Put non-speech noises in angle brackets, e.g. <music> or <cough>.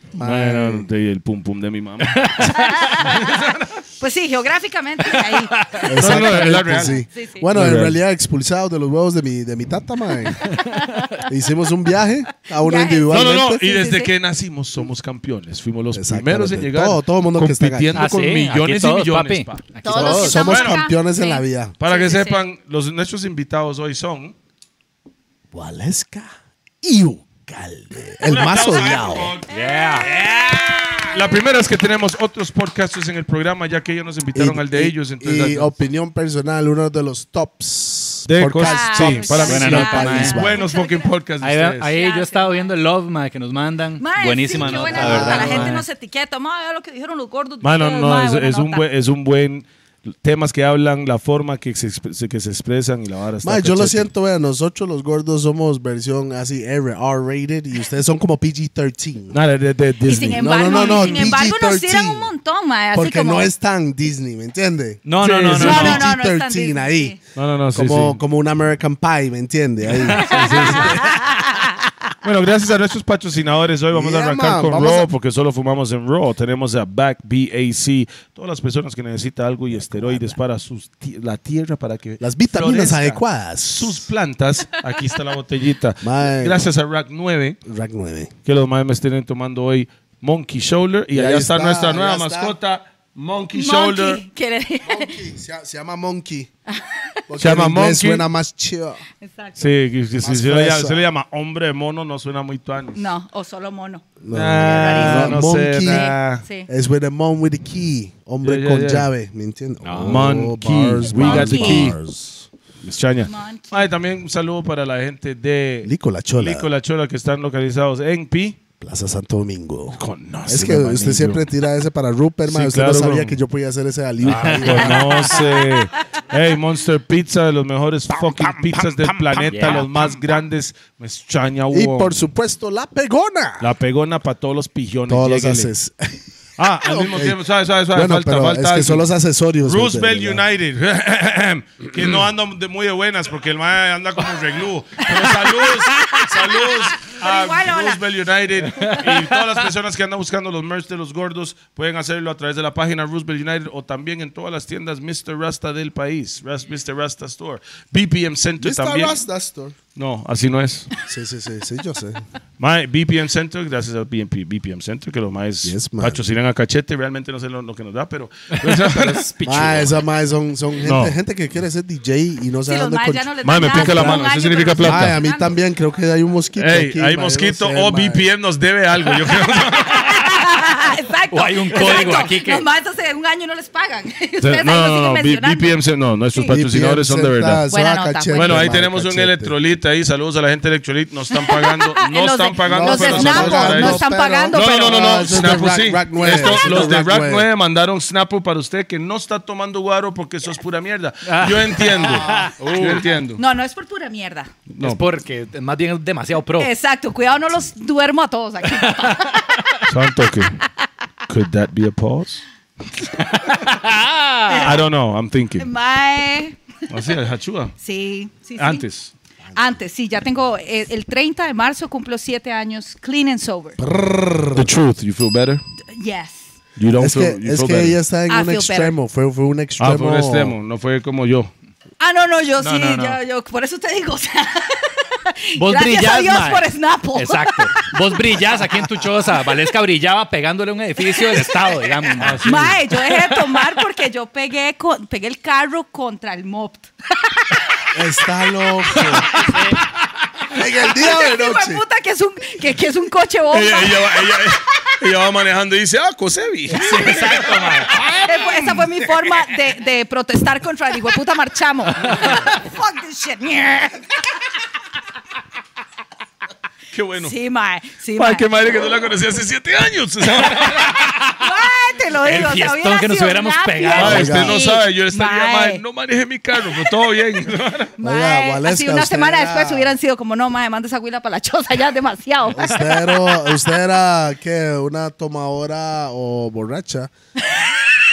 Bueno, de- el pum pum de <laughs> mi mamá. Pues sí, geográficamente <laughs> ahí. Exactamente, No, no, es la real. sí. Sí, sí. Bueno, La en real. realidad expulsados de los huevos de mi, de mi tata, mae. <laughs> Hicimos un viaje a uno Viaje. No, no, individualmente. no. Y sí, desde sí. que nacimos somos campeones. Fuimos los Exactamente. primeros en llegar. Todo- todo mundo que está acá. compitiendo Ah, con sí, aquí millones todos, y millones. papi. pa. Aquí Todos los Todos que somos estamos acá. campeones en Sí. la vida. Para Sí, que sí, sí. sepan, los nuestros invitados hoy son. Waleska y Ucalde. El más odiado. La primera es que tenemos otros podcasts en el programa, ya que ellos nos invitaron al de ellos. Entonces, y opinión personal, uno de los tops. buenos De podcasts. cos- sí, tops para mí Buena del nota, país, mae. mae. Buenos fucking podcasts. de Ahí, ustedes. ahí yo Gracias, estaba mae. viendo el Love, mae, que nos mandan. Mae, Buenísima sí, qué nota, buena la nota. verdad, La gente mae. no se etiqueta. Mae, vea lo que dijeron los gordos. de Mano, ustedes, no, mae, es, buena es un nota. buen, es un buen. Temas que hablan, la forma que se, exp- que se expresan y la vara. está Mae, yo lo cachete. siento, vea, nosotros los gordos somos versión así R, rated y ustedes son como PG-13. Nada, de, de Y Disney. sin No, embargo, no, no, no, y sin embargo nos PG-13. tiran un montón, mae. Así Porque como, no es tan Disney, ¿me entiende? No, Sí, no, no, sí, no, sí. no. No, no, no, es tan PG-13 Disney. ahí. No, no, no, sí, Como, sí. como un American Pie, ¿me entiende? Ahí. <laughs> Bueno, gracias a nuestros patrocinadores, hoy vamos a Yeah, arrancar man, con vamos Raw, a- porque solo fumamos en Raw. Tenemos a Back BAC, todas las personas que necesitan algo y esteroides para sus ti- la tierra, para que. Las vitaminas florezca adecuadas. Sus plantas, aquí está la botellita. <laughs> Man. Gracias a Rack 9, Rack 9. que los más me estén tomando hoy Monkey Shoulder. Y, Y allá ahí está, está, nuestra allá nueva está. mascota, Monkey, Monkey, Shoulder. <laughs> que le- <laughs> Monkey, se, se llama Monkey. Porque Se llama en inglés Monkey. Suena más chido. Exacto. Sí, que- que si se, le, fresa. se le llama hombre de mono, no suena muy tuanis. No, o solo mono. No, Ah, no, no sé, Monkey. nah. Sí. Es with a mom with a key. Hombre Yeah, yeah, con yeah. llave, ¿me entiende? Oh, Ah, Monkey, we got the key. bars. Extraña. Monkey. Ay, Ah, también un saludo para la gente de Lico La Chola. Lico La Chola que están localizados en Pi. Plaza Santo Domingo. Conoce. Es que usted siempre tira ese para Rupert, Sí, man. usted claro, Ah, no sabía bro. que yo podía hacer ese alivio. Conoce. Hey, Monster Pizza, de los mejores fucking pizzas del planeta, los más grandes. Me extraña, y huevón. por supuesto, la pegona. La pegona para todos los pijones. Todos los lléguenle. haces. Ah, al mismo Ok. tiempo. Suave, suave, <laughs> suave. bueno, falta, pero falta. es que alguien. son los accesorios. ¿me Roosevelt entiende, no? United, <laughs> que no andan de muy de buenas porque el mae anda como regludo. Pero saludos, saludos a <laughs> Pero igual, hola. Roosevelt United y todas las personas que andan buscando los merch de los gordos pueden hacerlo a través de la página Roosevelt United o también en todas las tiendas Mr. Rasta del país, Ras- Mr. Rasta Store, BPM Center también. Store. No, así no es. Sí, sí, sí, sí, yo <laughs> sé. Mae, BPM Center, gracias a BPM, BPM Center, que los maes Yes, man. patrocinan a cachete, realmente no sé lo, lo que nos <laughs> da, pero... pues, Ah, esas más son, son gente, No. gente que quiere ser DJ y no Sí, sabe los dónde más con- ya no les Mae, dan me nada, pica la un mano, eso año, significa pero- plata. Ay, a mí también creo que hay un mosquito. Ey, aquí, hay ma, yo mosquito no sé, o ma. BPM nos debe algo. Yo creo <laughs> Exacto. O hay un código exacto. aquí que- Los más hace un año no les pagan. <laughs> No, <laughs> Ustedes ahí lo no, no, siguen B- mencionando. BPM, se- no, nuestros BPM patrocinadores son de verdad. sentadas, Buena son a nota, cachete, Bueno, ahí ma, tenemos un cachete. electrolita ahí. Saludos a la gente de electrolit. Nos están pagando. <laughs> En No los están de- pagando, los de pero no, saludos Snapo, para no ellos. están pagando, No, pero- no, no, no. Eso es de Snapu, Rack- sí. Rack 9. Esto, Eso es los de de Rack Rack 9. 9 mandaron Snapu para usted que no está tomando guaro porque sos pura mierda. Yo <laughs> entiendo. Yo entiendo. No, no es por pura mierda. Es porque más bien es demasiado pro. Exacto, cuidado, no los duermo a todos <laughs> aquí. Santo que. Could that be a pause? Ah. I don't know. I'm thinking. Mae. Así, Hachua. Sí, sí, sí. Antes. Antes, sí, ya tengo. eh, el 30 de marzo cumplo siete años clean and sober. The truth. You feel better? Yes. You don't Es que, feel, you es feel que better. ella está en I un feel extremo. Fue, fue un extremo. Ah, fue un extremo, no fue como yo. Ah, no, no, yo No, sí, no, no. Yo, yo- por eso te digo, o sea, <laughs> Vos Gracias brillás, a Dios mae. por Snapple. <laughs> Exacto. Vos brillás aquí en tu choza. Valesca brillaba pegándole a un edificio del Estado, digamos. mae. Ah, mae, yo dejé de tomar porque yo pegué, con- pegué el carro contra <laughs> el mopt. Está loco. en el día de Hijo de noche. puta que es un, que, que es un coche bomba. Ella, ella va- ella- ella va manejando y dice, ah, Cosevi. <laughs> Sí, exacto, mae. Eh, fue- <laughs> Esa fue mi forma de, de protestar contra el hijo de <laughs> puta marchamo. Fuck this shit. Qué bueno. Sí, mae. Sí, Ay, mae. qué madre que no la conocí hace siete años. <laughs> Mae, te lo El digo. o sea, fiestón hubiera que nos sido hubiéramos una pegado. Ay, fiesta. usted no Sí, sabe, yo estaría mae. mal. No manejé mi carro, pero todo bien. Mae, Oiga, así Waleska, una usted semana era- después hubieran sido como, no, mae, manda esa huila para la choza, ya es demasiado. Usted era, usted era, ¿qué? Una tomadora o borracha.